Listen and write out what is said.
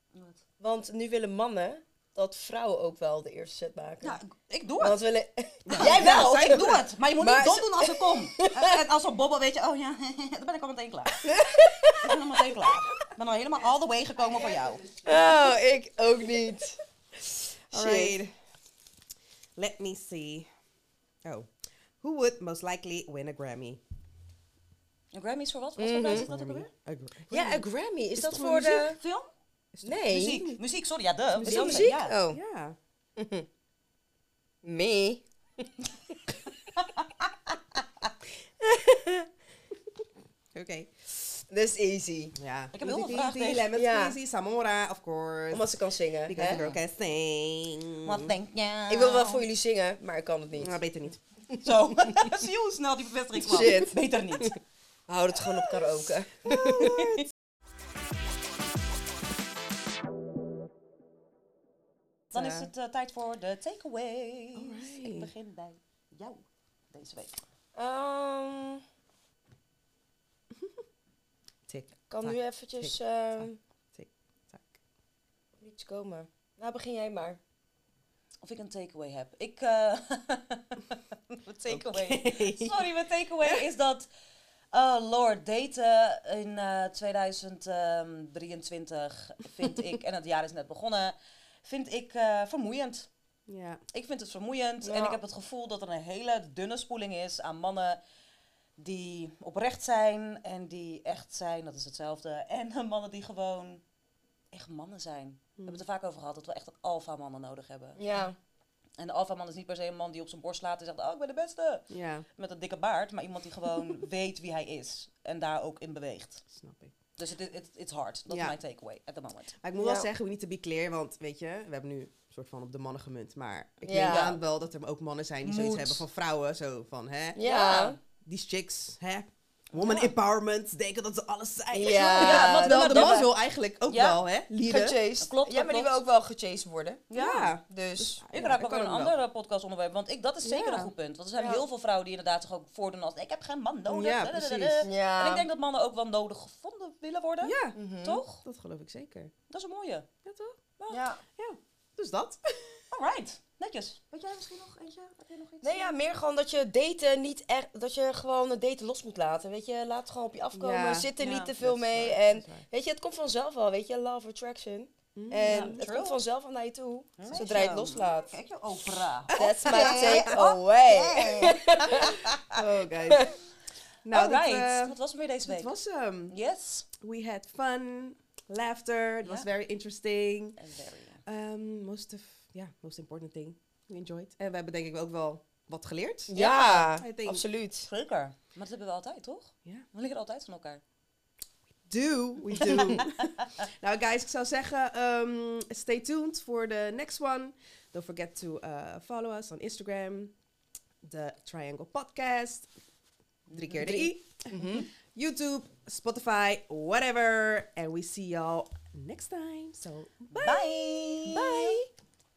Want nu willen mannen dat vrouwen ook wel de eerste set maken. Ja, ik- ik doe het. Want we willen... Jij wel, zij ik doe het. Maar je moet Maar niet dom ze- doen als ik kom. En- en als we bobbel, weet je, oh ja, dan ben ik al meteen klaar. Dan ben ik al meteen klaar. Ik ben al helemaal all the way gekomen voor jou. Oh, ik ook niet. Shit. Alright. Let me see. Oh. Who would most likely win a Grammy? Een Grammy is voor wat? Wat voor prijs is dat ook alweer? A gr- Ja, een Grammy. Is, dat toch voor de... Film? Nee. Muziek. Muziek, sorry. Ja, de. Is dat Beyoncé, muziek? ja. Oh. Ja. Me. Oké. That's easy. Ja. Ik heb heel veel Die- vragen die tegen. Lemons Ja. Crazy, Samora, of course. Omdat ze kan zingen. Because hè? the girl can sing. Wat denk je? Ik wil wel voor jullie zingen, maar ik kan het Nou, niet. beter niet. Zo. Zie je hoe snel die bevestiging kwam? Shit. Beter niet. Houd het gewoon op karaoke. Dan is het eh, tijd voor de takeaways. Alright. Ik begin bij jou deze week. Ehm, Tik, kan Tak, nu eventjes ehm, tak. iets komen. Nou, begin jij maar. Of ik een takeaway heb. Ik. eh mijn takeaway. Sorry, mijn takeaway is dat. Oh lord, daten in eh, 2023 vind ik, en het jaar is net begonnen, vind ik eh, vermoeiend. Ja. Ik vind het vermoeiend en Ja. ik heb het gevoel dat er een hele dunne spoeling is aan mannen die oprecht zijn en die echt zijn, dat is hetzelfde. En mannen die gewoon echt mannen zijn. We hebben het er vaak over gehad dat we echt alfa mannen nodig hebben. Oh. Ja. En de alfaman is niet per se een man die op zijn borst slaat en zegt, oh, ik ben de beste. Ja, Met een dikke baard, maar iemand die gewoon weet wie hij is. En daar ook in beweegt. snap ik. Dus het is it, it's hard. Dat Ja. is mijn takeaway at the moment. Maar ik moet Ja. wel zeggen, we niet te be clear, want weet je, we hebben nu een soort van op de mannen gemunt. Maar ik Ja. neem aan wel dat er ook mannen zijn die zoiets Moet. hebben van vrouwen. Zo van, hè, Ja. die chicks, hè, woman empowerment, denken dat ze alles zijn. Ja. Ja, want Terwijl de we- we- man we- wil eigenlijk ook Ja. wel, hè, leaden. Gechased. Klopt, Ja, maar die klopt. wil ook wel gechased worden. Ja. Dus... Ik Ja, raak dat ook wel kan een ook ander eh, podcastonderwerp. Want ik, dat is zeker Ja. een goed punt. Want er zijn Ja. heel veel vrouwen die inderdaad zich ook voordoen als... Ik heb geen man nodig. Ja, dadadadada. precies. Ja. En ik denk dat mannen ook wel nodig gevonden willen worden. Ja, Mhm. Toch? dat geloof ik zeker. Dat is een mooie. Ja, toch? Ja. Dus dat. Alright. Netjes. Weet jij misschien nog eentje? Heb jij nog iets? Nee, ja, meer gewoon dat je daten niet echt... Dat je gewoon het daten los moet laten. Weet je, laat het gewoon op je afkomen. Ja. Zit er Ja. niet te Dat veel is mee. waar, En dat is waar. weet je, het komt vanzelf wel. Weet je, love attraction. En Mm, Ja, het true. komt vanzelf al naar je toe, Ja. zodra je het loslaat. Kijk je opera. That's my take away. Oh, guys. nou, dat, Alright, eh, dat was hem weer deze dat week. was hem. Yes. We had fun, laughter. It was Ja. very interesting. And very, yeah. Um, most of, yeah, most important thing. We enjoyed. En we hebben denk ik ook wel wat geleerd. Ja, I think- absoluut. Zeker. Maar dat hebben we altijd, toch? Ja. We liggen altijd van elkaar. Do, we do. nou guys, ik zou zeggen, ehm, stay tuned voor de next one. Don't forget to eh, follow us on Instagram. The Triangle Podcast. Drie keer de i. Mhm. YouTube, Spotify, whatever. And we see y'all next time. So, bye. Bye. Bye.